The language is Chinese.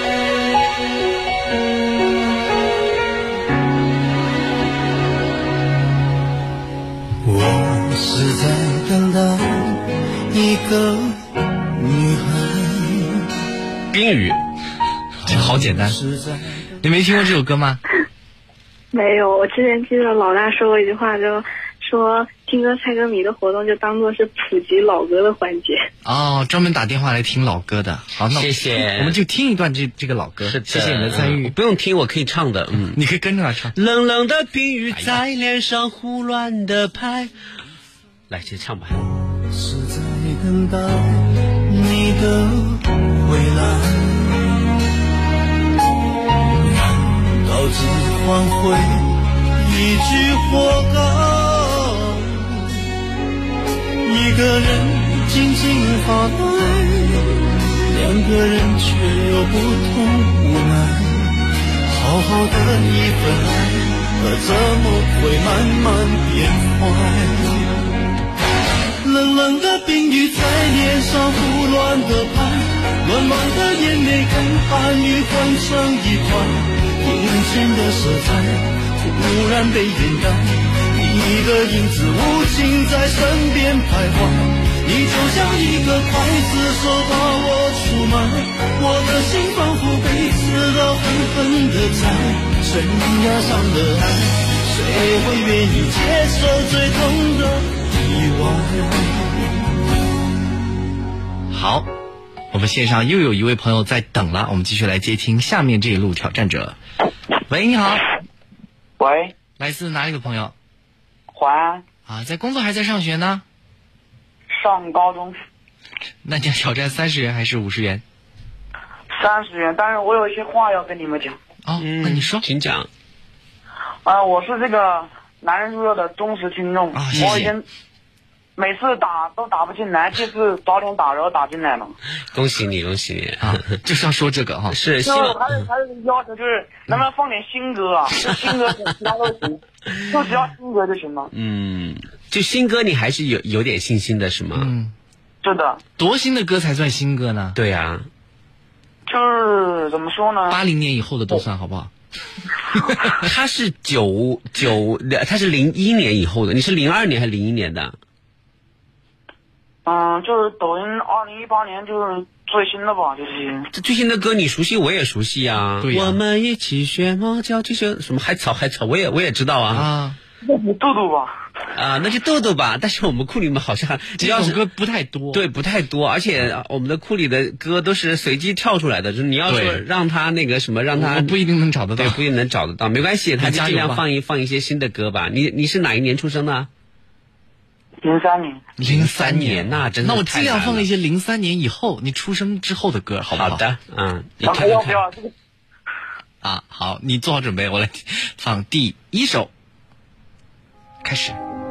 我是在等待一个女孩，冰雨，这好简单。是在你没听过这首歌吗？没有，我之前记得老大说过一句话，就说听歌猜歌谜的活动就当做是普及老歌的环节。哦，专门打电话来听老歌的。好，那我谢谢我们就听一段这这个老歌。是的，谢谢你的参与嗯，不用听，我可以唱的。嗯，你可以跟着他唱。冷冷的冰雨在脸上胡乱的拍。来，先唱吧。是在等待你的未来，难道只换回一句活该？一个人静静发呆，两个人却又不同无奈。好好的一份爱，可怎么会慢慢变坏？冷冷的冰雨在脸上胡乱的拍，暖暖的眼泪跟寒雨混成一块，眼前的色彩突然被掩盖，你的影子无情在身边徘徊，你就像一个刽子手把我出卖，我的心仿佛被刺刀狠狠的宰，悬崖上的爱，谁会愿意接受最痛的意外？好，我们线上又有一位朋友在等了，我们继续来接听下面这一路挑战者。喂，你好，喂，来自哪里的朋友淮安啊？在工作还是在上学呢？上高中那你要挑战三十元还是五十元？三十元，但是我有一些话要跟你们讲。哦，嗯那 你说请讲。啊、我是这个男人宿舍的忠实听众，啊谢谢我已经每次打都打不进来，这次早点打，然后打进来了。哎恭喜你，恭喜你。啊，就是要说这个哈、是希就望还有还有一个要求就是，能不能放点新歌嗯啊？就新歌其他都行，就只要新歌就行了。嗯，就新歌你还是有有点信心的是吗？嗯，是的，多新的歌才算新歌呢？对啊呀、就是怎么说呢？八零年以后的都算好不好？他是九九，他是零一年以后的，你是零二年还是零一年的？嗯，就是抖音二零一八年就是最新的吧，就是这最新的歌你熟悉，我也熟悉呀、对呀我们一起学猫叫，这些什么海草海草，我也我也知道啊啊，豆豆吧。啊那就豆豆吧。但是我们库里面好像只这要首是歌不太多。对，不太多，嗯而且我们的库里的歌都是随机跳出来的，就是你要说对让他那个什么，让我他不一定能找得到对。 不一定能找得到，没关系，他就加油尽量吧放一放一些新的歌吧。你你是哪一年出生的？零三年，零03三年那真的那我太尽量难放了一些零三年以后你出生之后的歌，好不好？好的，嗯，你咱看看们要不看。要这个啊，好，你做好准备，我来 放第一首，开始。